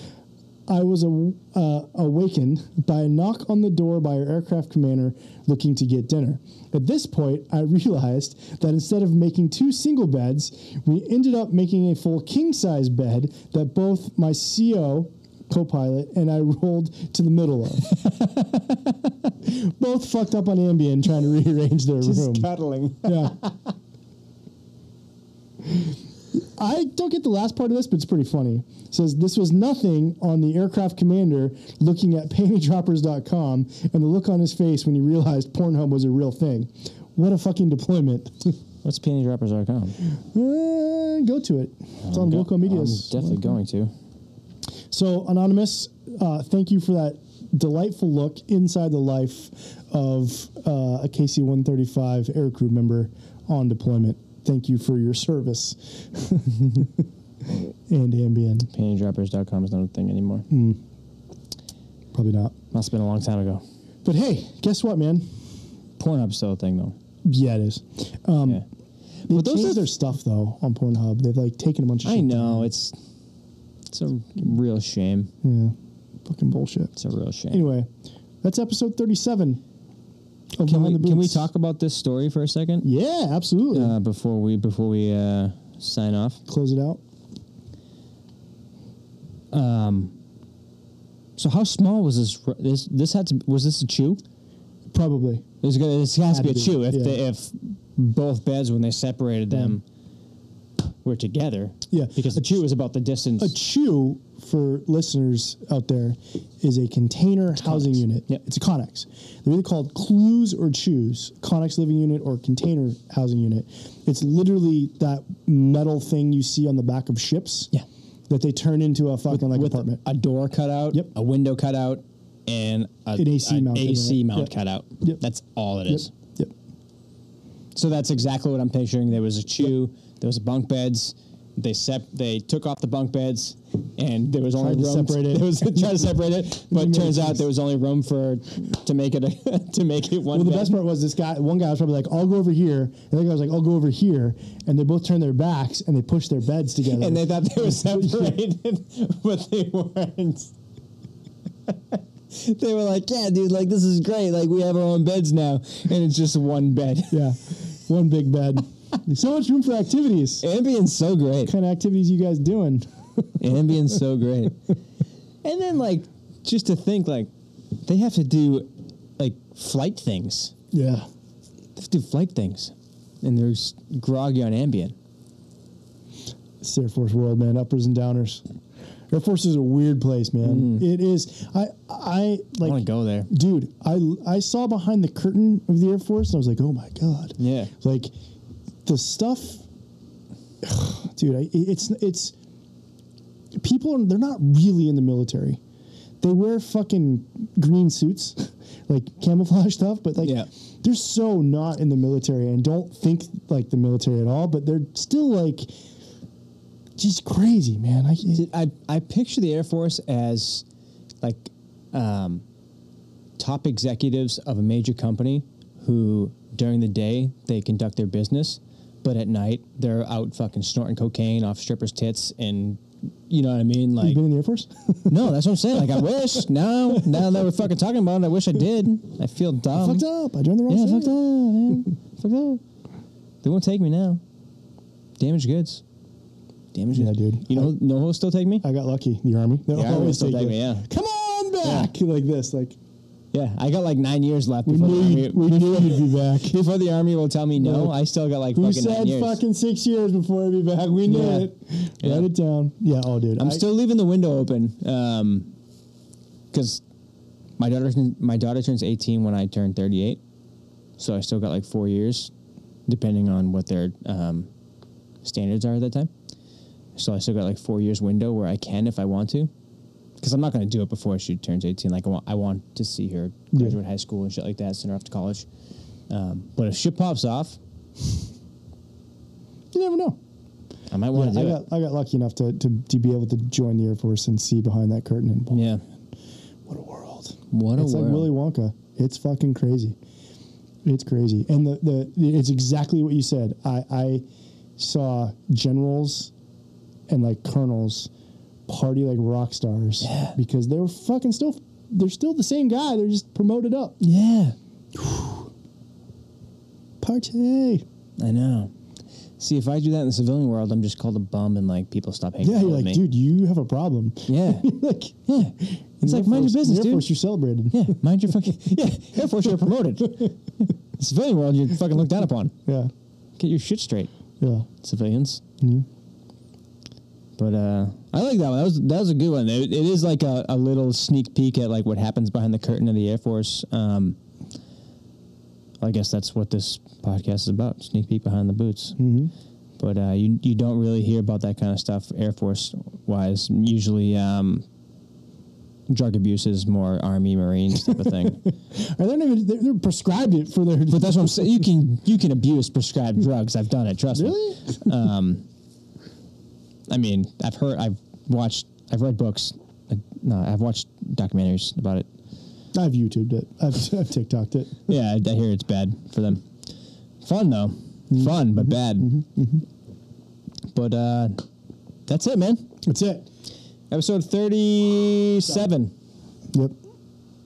I was aw- uh, awakened by a knock on the door by our aircraft commander looking to get dinner. At this point, I realized that instead of making two single beds, we ended up making a full king size bed that both my CO, co pilot, and I rolled to the middle of. both fucked up on Ambien trying to rearrange their room. cuddling. Yeah. I don't get the last part of this, but it's pretty funny. It says this was nothing on the aircraft commander looking at panty-droppers.com and the look on his face when he realized Pornhub was a real thing. What a fucking deployment. What's peneydroppers.com? Uh, go to it. It's on local medias. I'm definitely going to. So, Anonymous, uh, thank you for that delightful look inside the life of uh, a KC 135 aircrew member on deployment. Thank you for your service and Ambien. Peneydroppers.com is not a thing anymore. hmm. Probably not. Must have been a long time ago. But hey, guess what, man? Pornhub's still a thing, though. Yeah, it is. Um, Yeah. They But those changed are- their stuff, though, on Pornhub. They've like taken a bunch of shit. I down. know. It's it's a real shame. Yeah. Fucking bullshit. It's a real shame. Anyway, that's episode 37 of can, Behind we, the can we Boots. talk about this story for a second? Yeah, absolutely. Uh, before we before we uh, sign off. Close it out. So how small was this? ru- This this had to was this a chew? Probably. There's gonna this has to Had be a to be, chew if yeah. the, if both beds when they separated them were together. Yeah. because the chew is about the distance. A CHU, for listeners out there, is a container housing Conex. unit. Yep. It's a Conex. They're either called clues or chews, Conex living unit or container housing unit. It's literally that metal thing you see on the back of ships. Yeah. That they turn into a fucking like with apartment. a door cut out, Yep. a window cut out, and a, An AC an mount in AC it. mount Yep. cut out. Yep. That's all it Yep. is. Yep. So that's exactly what I'm picturing. There was a chew. There was bunk beds. They sep- they took off the bunk beds, and there was only Tried to room separate it. There was trying to separate it, but made turns it out nice. there was only room for to make it a, to make it one. Well, the bed. best part was this guy. One guy was probably like, "I'll go over here," and the other guy was like, "I'll go over here," and they both turned their backs and they pushed their beds together. and they thought they were separated, but they weren't. they were like, "Yeah, dude, like this is great. Like we have our own beds now, and it's just one bed. yeah, one big bed. so much room for activities. Ambient's so great. kind of activities you guys doing? Ambient's so great. And then like, just to think like, they have to do like flight things. Yeah. They have to do flight things, and they're s- groggy on Ambient. It's the Air Force world, man. Uppers and downers. Air Force is a weird place, man. It is. I I I want like to go there. dude, I I saw behind the curtain of the Air Force and I was like, "Oh my god." Yeah. Like the stuff dude, I, it's it's people are- they're not really in the military. They wear fucking green suits, like camouflage stuff, but like Yeah. they're so not in the military and don't think like the military at all, but they're still like She's crazy, man. I, it, I, I picture the Air Force as like um, top executives of a major company who during the day they conduct their business, but at night they're out fucking snorting cocaine off strippers' tits and you know what I mean? you Like Um, been in the Air Force? no, that's what I'm saying. Like I wish now now that we're fucking talking about it, I wish I did. I feel dumb. fucked up. I joined the wrong Yeah, side. fucked up, man. fucked up. They won't take me now. Damaged goods. Damaged Yeah, goods. dude. You know, no, who'll still take me? I got lucky. The Army. They'll Yeah, I always will take you. me, yeah. Come on back. Like this. Like Yeah, I got like nine years left we before, knew, the, you'd, army, we knew you'd be back. before the army will tell me no. No. I still got like Who fucking nine said years. fucking six years before I'd be back? We knew Yeah. it. Yeah. Write it down. Yeah. Oh, dude. I'm I- still leaving the window open because my daughter turn- my daughter turns 18 when I turn 38, so I still got like four years, depending on what their um, standards are at that time. So I still got like four years window where I can if I want to, because I'm not going to do it before she turns 18. Like I want, I want to see her Yeah. graduate high school and shit like that, send her off to college. Um, but if shit pops off, You never know. I might want to Yeah, I do it. got I got lucky enough to, to to be able to join the Air Force and see behind that curtain. And boy, yeah. what a world! What a it's world. like Willy Wonka. It's fucking crazy. It's crazy, and the, the it's exactly what you said. I I saw generals and like colonels party like rock stars because they were fucking still they're still the same guy. They're just promoted up. yeah. Party. I know. See, if I do that in the civilian world, I'm just called a bum, and like people stop hanging Yeah, out you're with like, me. dude, you have a problem. Yeah, like, yeah. It's like mind your business, Air dude. Force, you're celebrated. Yeah, mind your fucking. Yeah, Air Force, you're promoted. The civilian world, you're fucking looked down upon. Yeah, Get your shit straight, yeah. civilians. Yeah. But uh, I like that one. That was that was a good one. It, it is like a, a little sneak peek at like what happens behind the curtain of the Air Force. Um, I guess that's what this podcast is about: sneak peek behind the boots. Mm-hmm. but uh, you you don't really hear about that kind of stuff Air Force wise. Usually, um, drug abuse is more Army Marines type of thing. Or they're not even they're, they're prescribed it for their. but that's what I'm saying. You can you can abuse prescribed drugs. I've done it. Trust really. me. Um, I mean, I've heard, I've watched, I've read books. Uh, no, I've watched documentaries about it. I've YouTubed it. I've, I've TikToked it. Yeah, I, I hear it's bad for them. Fun though, fun but bad. But uh, that's it, man. That's it. Episode 37. Yep.